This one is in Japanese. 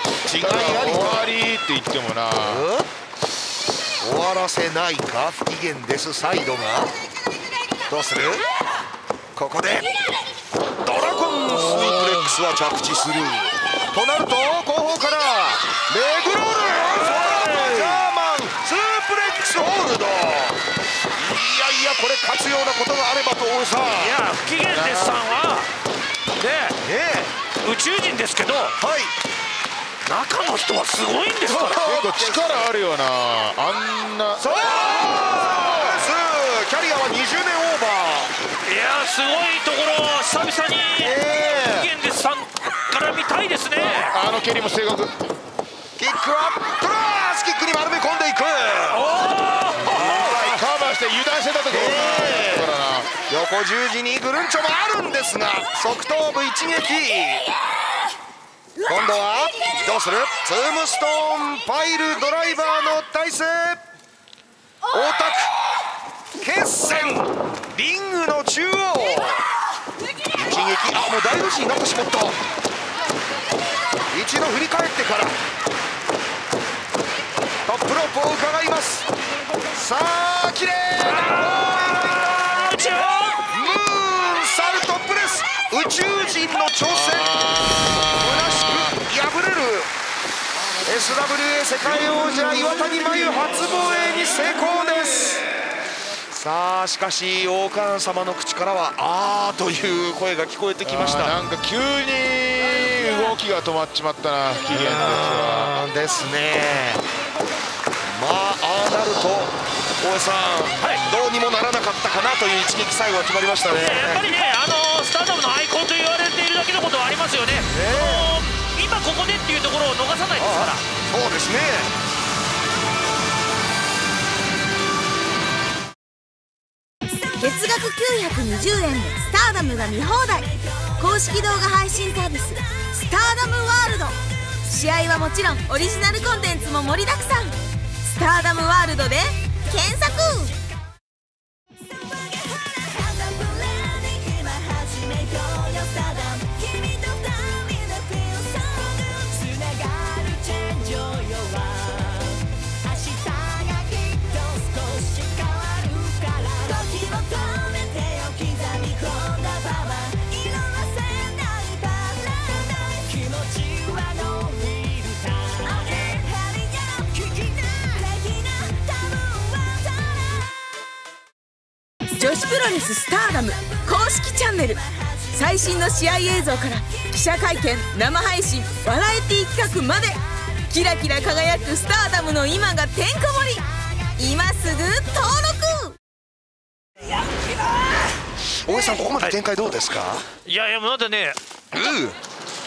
違いあり終わりって言ってもな。終わらせないか不機嫌ですサイドが。どうする？ここで。ドラゴンスープレックスは着地する。となると後方から。レグロール。ジャーマン。スープレックスホールド。いやいやこれ勝つようなことがあればと大江さんいや不機嫌ですさんは。ねえ。宇宙人ですけど。はい中の人はすごいんですから結構力あるよな。あんな。そう。キャリアは20年オーバー。いやすごいところ久々にゲンデスさんから見たいですね。あの蹴りも正確キックアップ。トラースキックに丸め込んででいく。カバーして油断してた時、えー、横十字にグルンチョもあるんですが側頭部一撃今度はどうする？ツームストーンパイルドライバーの体勢大田区決戦。リングの中央。一撃。あもう大の字になってしまった。一度振り返ってから。トップロープを伺います。さあ綺麗なムーンサルトプレス宇宙人の挑戦。SWA 世界王者岩谷真由初防衛に成功です。さあしかし王冠様の口からはあーという声が聞こえてきました。なんか急に動きが止まっちまったな期限ですね。まあああなると大江さん、はい、どうにもならなかったかなという一撃最後は決まりましたね。やっぱりねあのスターダムのアイコンと言われているだけのことはありますよね、ね今ここでっていうところを逃さないですから。そうですね。月額920円でスターダムが見放題。公式動画配信サービススターダムワールド。試合はもちろんオリジナルコンテンツも盛りだくさん。スターダムワールドで検索レススターダム公式チャンネル。最新の試合映像から記者会見生配信バラエティ企画まで。キラキラ輝くスターダムの今がてんこ盛り。今すぐ登録。大江さんここまで展開どうですか、はい、いやいやまだねうん